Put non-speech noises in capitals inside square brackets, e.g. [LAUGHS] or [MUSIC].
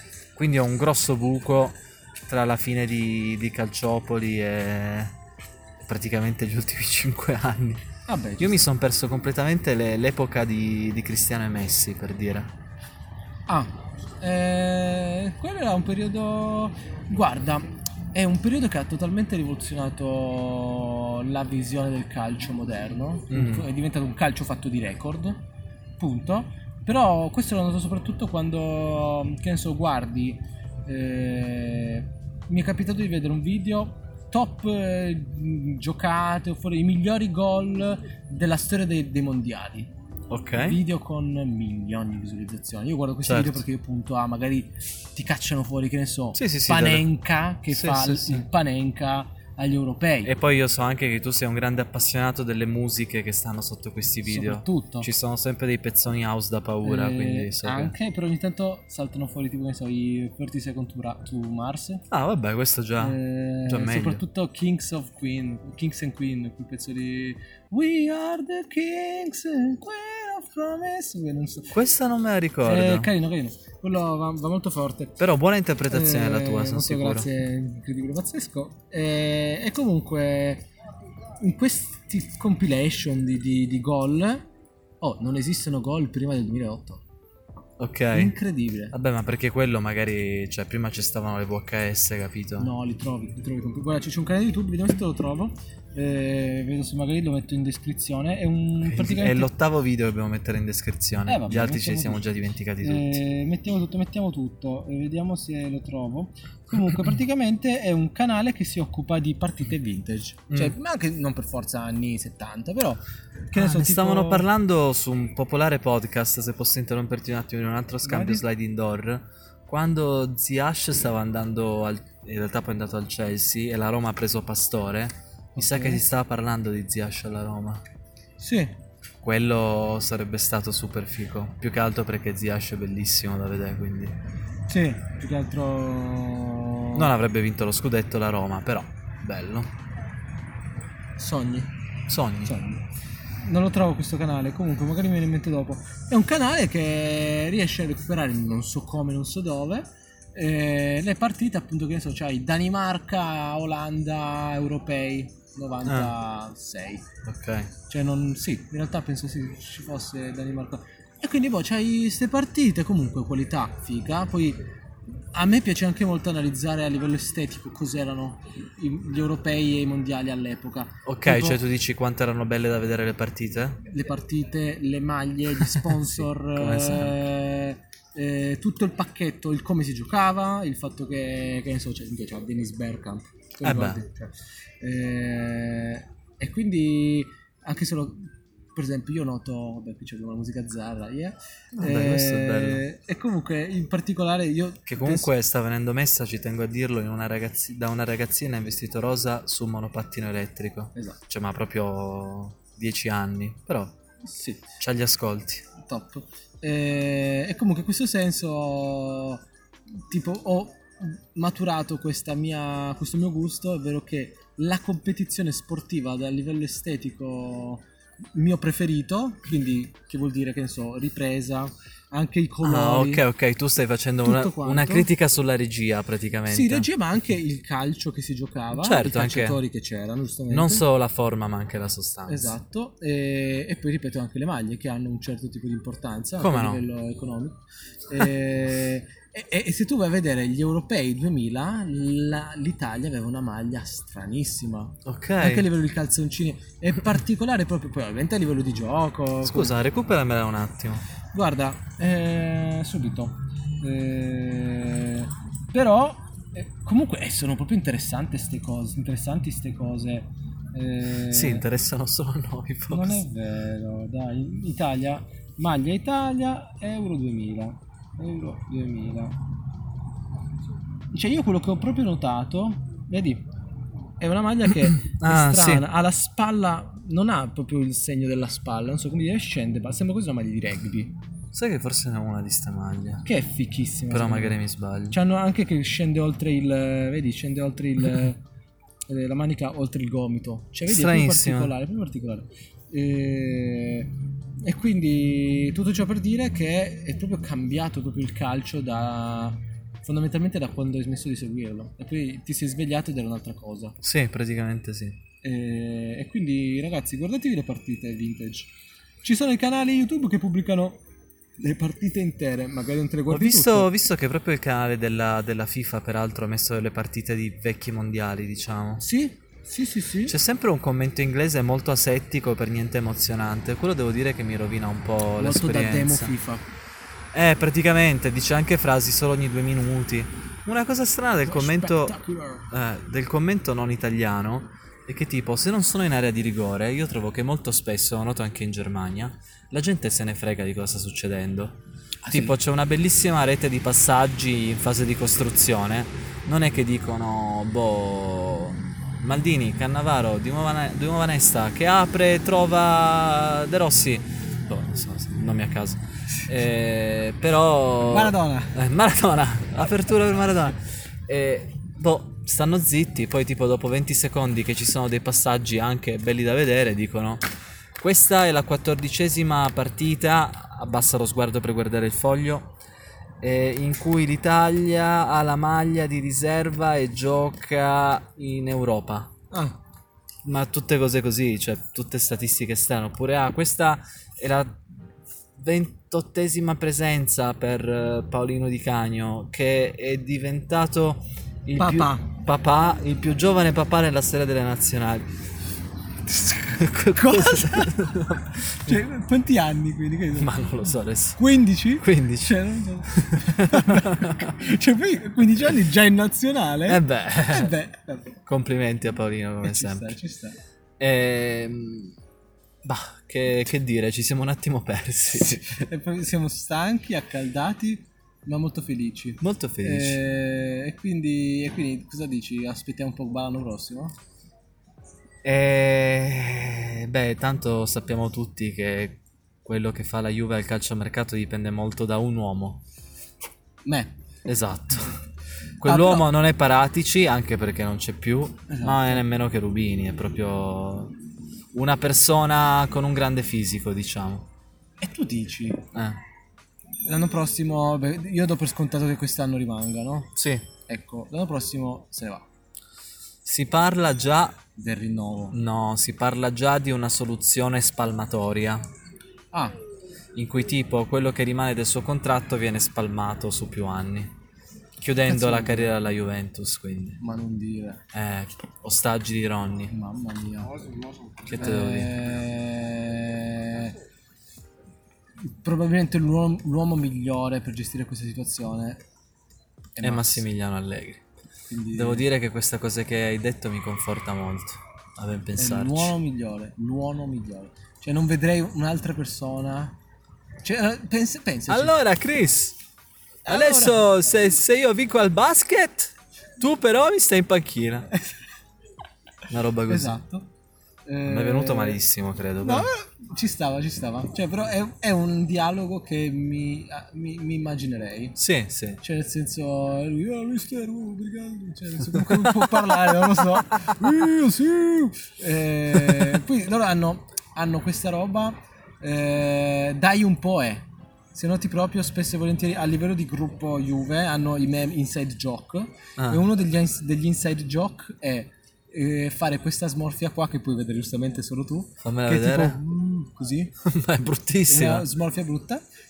Quindi ho un grosso buco tra la fine di, di Calciopoli e praticamente gli ultimi [LAUGHS] 5 anni. Vabbè, Ah, ci Io mi sono perso completamente le- l'epoca di, di Cristiano e Messi, per dire. Ah, eh, quello era un periodo. Guarda, è un periodo che ha totalmente rivoluzionato la visione del calcio moderno. Mm. È diventato un calcio fatto di record, punto. Però questo lo noto soprattutto quando, che ne so, guardi. eh, mi è capitato di vedere un video top eh, giocate, fuori, i migliori gol della storia dei- dei mondiali Ok. video con milioni di visualizzazioni. Io guardo questi Certo. video perché io punto a magari ti cacciano fuori, che ne so, Sì, sì, sì, Panenka che Sì, fa sì, il- sì. il Panenka agli europei. E poi io so anche che tu sei un grande appassionato delle musiche che stanno sotto questi video. Soprattutto. Ci sono sempre dei pezzoni house da paura, Eh, quindi so che- anche, però ogni tanto saltano fuori tipo, che ne so, i 30 Second to, Ra- to Mars. Ah, vabbè, questo già. Eh, già meglio. soprattutto Kings of Queen, Kings and Queen, quel pezzo di We are the Kings and Queen of Promise. Non so. Questa non me la ricordo. Eh, carino, carino. Quello va- va molto forte. Però buona interpretazione la Eh, tua, sono molto sicuro. Grazie, incredibile, pazzesco. Eh, e comunque, in questi compilation di, di- di gol, oh, non esistono gol prima del 2008. Ok. Mm. Incredibile. Vabbè, ma perché quello magari, cioè, prima ci stavano le VHS, capito? No, li trovi, li trovi. compl- Guarda, c'è c'è un canale YouTube, vediamo se te lo trovo. Eh, vedo se magari lo metto in descrizione. È un Quindi È praticamente. l'ottavo video che dobbiamo mettere in descrizione. Eh, vabbè, Gli altri ce mettiamo li siamo tutti. già dimenticati tutti. Eh, mettiamo tutto, mettiamo tutto, eh, vediamo se lo trovo. [LAUGHS] Comunque, praticamente è un canale che si occupa di partite vintage, Mm. cioè, ma anche non per forza anni 70, però che ne Ah, so, ne tipo- stavano parlando su un popolare podcast, se posso interromperti un attimo in un altro scambio Vai. slide indoor, quando Ziash stava andando al, in realtà poi è andato al Chelsea e la Roma ha preso Pastore, mi sa Ok. che si stava parlando di Ziash alla Roma. Sì. Quello sarebbe stato super fico, più che altro perché Ziash è bellissimo da vedere, quindi Sì, più che altro non avrebbe vinto lo scudetto la Roma, però bello. sogni. Sogni. sogni. Cioè, Non lo trovo questo canale, comunque magari mi viene in mente dopo. È un canale che riesce a recuperare non so come, non so dove. eh, le partite appunto che ne so, c'hai Danimarca, Olanda, europei 96. Ok. Ah. Cioè non sì, in realtà penso sì, ci fosse Danimarca. E quindi boh, c'hai queste partite, comunque qualità figa. Poi a me piace anche molto analizzare a livello estetico cos'erano i- gli europei e i mondiali all'epoca. Ok, Tipo, cioè tu dici quanto erano belle da vedere le partite? le partite, le maglie, gli sponsor, [LAUGHS] Sì, come sempre. eh, eh, tutto il pacchetto, il come si giocava, il fatto che, che ne so, c'è, minchia, c'era Dennis Bergkamp. te lo Eh ricordi? Cioè, eh, e quindi anche solo, per esempio, io noto, vabbè, qui c'è la musica zarra, yeah. Eh, Vabbè, questo è bello. E comunque, in particolare, io... Che comunque sta venendo messa, ci tengo a dirlo, in una ragazzi- da una ragazzina in vestito rosa su un monopattino elettrico. penso- Esatto, Cioè, ma proprio 10 anni. Però sì. c'ha gli ascolti. top. Eh, E, comunque in questo senso, tipo, ho maturato questa mia, questo mio gusto, ovvero che la competizione sportiva dal livello estetico mio preferito, quindi che vuol dire che ne so, ripresa, anche i Ah, colori. ok, ok, tu stai facendo Tutto una, quanto. una critica sulla regia praticamente. Sì, regia, ma anche il calcio che si giocava, Certo, i calciatori che c'erano, giustamente. Non solo la forma, ma anche la sostanza. Esatto, e, e poi ripeto anche le maglie che hanno un certo tipo di importanza Come anche no? a livello economico. Eh, e, e- e se tu vai a vedere gli europei 2000, la- l'Italia aveva una maglia stranissima, Ok. anche a livello di calzoncini, è particolare proprio poi ovviamente a livello di gioco. Scusa, recuperamela un attimo. Guarda, eh, subito. Eh, però, eh, comunque, eh, sono proprio interessanti queste cose. Interessanti ste cose. Eh, Sì, interessano solo a noi, [LAUGHS] forse. Non è vero, dai. Italia, maglia Italia, Euro 2000. Euro 2000. Cioè, io quello che ho proprio notato, vedi, è una maglia che [CLEARS THROAT] Ah, è strana, ha la spalla, non ha proprio il segno della spalla, non so come dire, scende, ma sembra quasi una maglia di rugby. Sai che forse ne ho una di sta maglia. Che è fichissima. Però secondo magari me. mi sbaglio. C'hanno anche che scende oltre il. Vedi, scende oltre [LAUGHS] il. eh, la manica oltre il gomito. Cioè, vedi, è più Stranissimo. particolare. Più particolare. E, e quindi tutto ciò per dire che è proprio cambiato proprio il calcio da. Fondamentalmente da quando hai smesso di seguirlo. E poi ti sei svegliato ed era un'altra cosa. Sì, praticamente sì. E, e quindi, ragazzi, guardatevi le partite vintage. Ci sono i canali YouTube che pubblicano le partite intere, magari non te le Ho guardi visto, tutte. ho visto che proprio il canale della, della FIFA, peraltro, ha messo le partite di vecchi mondiali, diciamo. Sì, sì, sì, sì. C'è sempre un commento inglese molto asettico, per niente emozionante. Quello devo dire che mi rovina un po' Molto da demo l'esperienza. FIFA. eh, praticamente, dice anche frasi solo ogni due minuti. Una cosa strana del commento Spectacular. eh, del commento non italiano è che tipo se non sono in area di rigore io trovo che molto spesso, lo noto anche in Germania, la gente se ne frega di cosa sta succedendo. tipo c'è una bellissima rete di passaggi in fase di costruzione, non è che dicono boh... Maldini, Cannavaro, Di Nuova Di Nuova Nesta che apre, trova De Rossi. Boh, non so, nomi a caso. Eh, però... Maradona. Eh, Maradona, apertura per Maradona. E, boh, stanno zitti, poi tipo dopo 20 secondi che ci sono dei passaggi anche belli da vedere, dicono questa è la quattordicesima partita, abbassa lo sguardo per guardare il foglio, eh, in cui l'Italia ha la maglia di riserva e gioca in Europa. Ah, Ma tutte cose così, cioè tutte statistiche strane. Oppure, ah, questa è la ventottesima presenza per eh, Paolino Di Cagno, che è diventato il Papà. più papà, il più giovane papà nella storia delle [LAUGHS] nazionali. Cosa? cioè, quanti anni quindi? Che ne [LAUGHS] so? Ma non lo so adesso. 15? 15. Cioè, non so. [LAUGHS] Cioè, poi 15 anni già in nazionale? Eh beh. [LAUGHS] Eh beh, vabbè. Complimenti a Paolino come Eh, ci sempre. sta, ci sta. Ehm, bah, che, che dire, ci siamo un attimo persi. E poi siamo stanchi, accaldati, ma molto felici. Molto felici. Eh, E, quindi, e quindi cosa dici? Aspettiamo un po' l'anno prossimo? Eh, beh, tanto sappiamo tutti che quello che fa la Juve al calciomercato dipende molto da un uomo. Beh, [LAUGHS] Esatto. Quell'uomo Ah, però- non è Paratici, anche perché non c'è più, Esatto. ma non è nemmeno che Rubini, è proprio una persona con un grande fisico, diciamo. e tu dici, Eh, l'anno prossimo, beh, io do per scontato che quest'anno rimanga, no? sì, Ecco, l'anno prossimo se ne va si parla già del rinnovo. No, si parla già di una soluzione spalmatoria. Ah, in cui tipo quello che rimane del suo contratto viene spalmato su più anni, chiudendo Cazzo, la non- carriera alla Juventus, quindi. Ma non dire. Eh, ostaggi di Ronny. Mamma mia. Che te devo dire? Eh, Probabilmente l'uomo, l'uomo migliore per gestire questa situazione è, È Max, Massimiliano Allegri. quindi Eh, Devo dire che questa cosa che hai detto mi conforta molto, a ben è pensarci. l'uomo migliore, l'uomo migliore. Cioè non vedrei un'altra persona. Cioè, pensa, pensaci. Allora, Chris, Allora. adesso se, se io vinco al basket, tu però mi stai in panchina. Una roba così. [LAUGHS] Esatto. Eh, Mi è venuto malissimo, credo. No, però. eh, ci stava, ci stava. Cioè, però è, è un dialogo che mi, ah, mi- mi immaginerei. Sì, sì. [LAUGHS] Cioè, nel senso, lui, oh, mister, oh, brigando", cioè, nel senso, comunque non può parlare, non lo so. Io sì. Eh, poi loro hanno, hanno questa roba, eh, dai un po' eh. Se noti proprio, spesso e volentieri, a livello di gruppo Juve, hanno i meme inside joke. Ah. E uno degli, ins- degli inside joke è eh, fare questa smorfia qua, che puoi vedere giustamente solo tu. Fammela Che è tipo, vedere. "Mm", così. Ma è È bruttissima. una smorfia brutta.